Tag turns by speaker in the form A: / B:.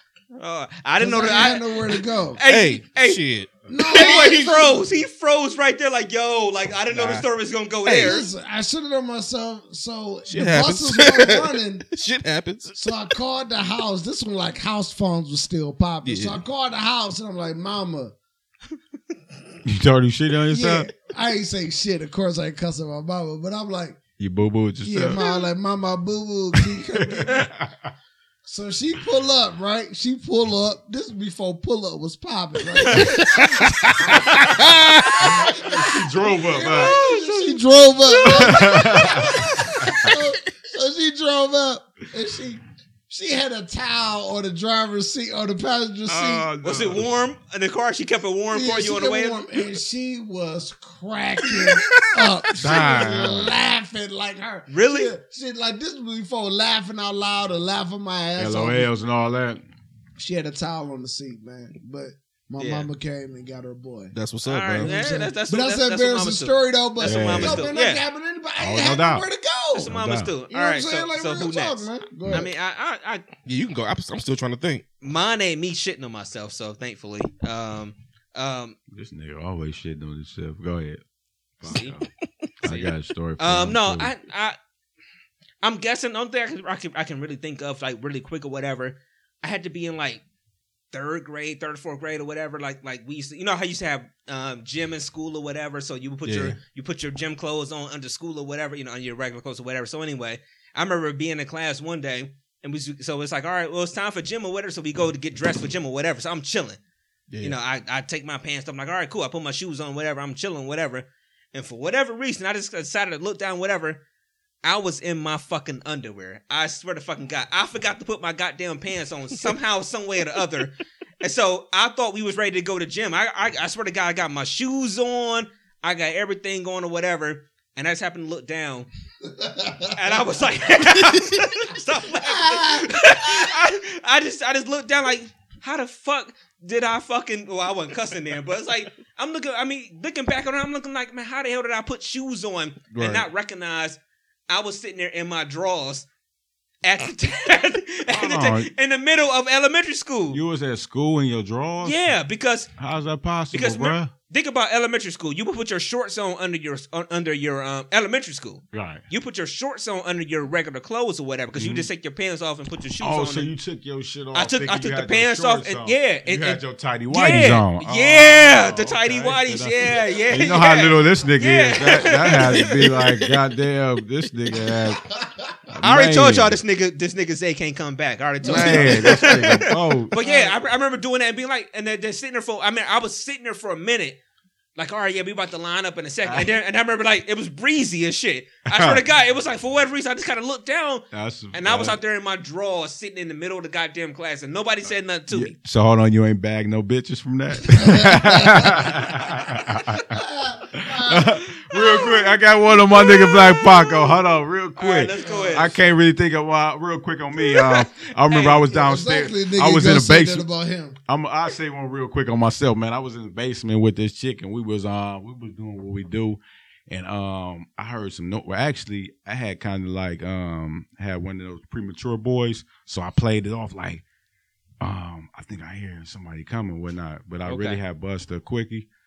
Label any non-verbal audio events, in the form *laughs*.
A: Oh, I didn't know
B: 'Cause
A: that.
B: I didn't know where to
A: *laughs*
B: go.
A: I,
C: Hey,
A: hey,
C: shit.
B: No,
A: Anyway, he froze. He froze right there, like yo, like I didn't know the
C: Nah.
A: story was gonna go
C: Hey.
A: there.
B: Listen, I shitted on myself. So
C: Shit
B: the
C: happens.
B: buses
A: *laughs*
B: were running.
C: Shit happens.
B: So I called the house. This one, like house phones was still popular. So
C: Yeah.
B: I called the house and I'm like, Mama,
D: *laughs* You told you shit on yourself.
B: yeah, I ain't say shit. Of course, I ain't cussing my mama, but I'm like,
D: You boo boo with
A: uh,
B: yeah,
D: yourself.
B: mom, like Mama, boo boo. can you come get me?"
A: *laughs*
B: So she pull up, right? She pull up. This is before pull up was popping,
A: *laughs*
B: right?
D: *laughs* she drove up. *laughs*
B: *laughs*
D: huh?
B: she drove up. *laughs* so, so she drove up and she she had a towel on the driver's seat on the
A: *laughs*
B: passenger seat.
D: Oh,
A: Was
D: no.
A: it warm in the car? She kept it warm
B: Yeah,
A: Uh, for
B: she
A: you on the
B: kept
A: way.
B: warm, and she was cracking
A: *laughs*
B: up. She
D: Damn.
B: was laughing like her.
A: Really?
B: She, she- like this was before laughing out loud or laughing my ass off.
D: LOLs and all that.
B: She had a towel on the seat, man. But my
A: Yeah.
B: mama came and got her boy.
C: That's what's
A: All
C: up,
A: right,
C: man.
A: yeah,
B: saying?
A: that's, that's,
B: but that's,
A: that's,
B: an
A: that's
B: embarrassing story though. But
D: That's what mamas
B: yo,
A: do.
B: man,
A: Yeah.
B: that happened to anybody. I
D: Oh,
B: ain't
D: no
B: had
D: doubt.
B: nowhere to go.
A: That's what
D: No
A: mamas
D: doubt.
A: do. All
B: You know what
A: right,
B: I'm saying?
A: so,
B: like
A: so
B: real
A: who
B: talk,
A: next?
B: man. Go *laughs*
A: I
B: ahead.
A: mean, I, I, I,
C: Yeah, you can go. I'm I'm still trying to think.
A: mine ain't me shitting on myself. So thankfully, um, um,
D: This nigga always shitting on himself. Go ahead. Fuck
A: See?
D: off. I got a story. For
A: Um,
D: him,
A: no,
D: too.
A: I, I, I'm guessing. The only thing I can, I can, I can really think of like really quick or whatever. I had to be in like third grade, third, fourth grade or whatever. Like, like we used to, you know how you used to have um gym in school or whatever. So you would put your,
C: Yeah.
A: you put your gym clothes on under school or whatever, you know, on your regular clothes or whatever. So anyway, I remember being in class one day. And we, so it's like, all right, well, it's time for gym or whatever. So we go to get dressed for gym or whatever. So I'm chilling.
C: Yeah.
A: You know, I, I take my pants. I'm like, all right, cool. I put my shoes on, whatever. I'm chilling, whatever. And for whatever reason, I just decided to look down, whatever. I was in my fucking underwear. I swear to fucking God, I forgot to put my goddamn pants
C: *laughs*
A: on somehow, some way or the other. And so I thought we was ready to go to gym. I, I I swear to God, I got my shoes on. I got everything on or whatever. And I just happened to look down, and I was like, *laughs* "Stop laughing!" I, I just I just looked down like, "How the fuck did I fucking?" Well, I wasn't cussing there, but it's like I'm looking. I mean, looking back on it, I'm looking like, man, how the hell did I put shoes on
C: Right.
A: and not recognize I was sitting there in my drawers at the, *laughs* at the-
D: Hold
A: in the middle of elementary school?
D: You was at school in your drawers.
A: yeah, because
D: How's that possible,
A: Because
D: bro?
A: remember- think about elementary school. You would put your shorts on under your un- under your um, elementary school.
D: Right.
A: You put your shorts on under your regular clothes or whatever because you just take your pants off and put your shoes
D: Mm-hmm. oh,
A: on.
D: so
A: and-
D: you took your shit off.
A: I took-
D: thinking
A: I
D: you
A: took the
D: had your
A: pants off
D: shorts
A: and-
D: on.
A: yeah,
D: You
A: and-
D: had
A: and-
D: your tidy whities
A: yeah,
D: on. Oh,
A: yeah, the tidy
D: okay.
A: whities,
D: Did I-
A: yeah, yeah.
D: You know how
A: yeah.
D: little this nigga
A: Yeah.
D: is. That, that has to be like, goddamn, this nigga has.
A: *laughs* I already told y'all
D: Man.
A: this nigga, this nigga Zay can't come back. I already told
D: Man,
A: you.
D: this nigga. Oh,
A: *laughs* But yeah, I, I remember doing that and being like, and they're, they're sitting there for. I mean, I was sitting there for a minute, Like, all right, yeah, we about to line up in a second. And, then, and I remember, like, it was breezy and shit. I
D: *laughs*
A: swear to God, it was like, for whatever reason, I just kind of looked down.
D: That's,
A: And I was out there in my drawer, sitting in the middle of the goddamn class, and nobody said nothing to
D: Yeah,
A: me.
D: So hold on, you ain't bagged no bitches from that. *laughs* real quick, I got one on my nigga Black Paco. Hold on, real
A: All right,
D: quick.
A: let's go ahead.
D: I can't really think of why. Real quick on me, um, I
A: *laughs*
D: remember I was *laughs* downstairs.
B: Exactly, nigga,
D: I was
B: you gonna
D: in the
B: say that
D: basement.
B: about him.
D: I'm, I'll say one real quick on myself, man. I was in the basement with this chick, and we was uh, we was doing what we do, and um, I heard some note. Well, actually, I had kind of like um, had one of those premature boys, so I played it off like, um, I think I hear somebody coming, whatnot. But I really
A: Okay.
D: had bust a quickie,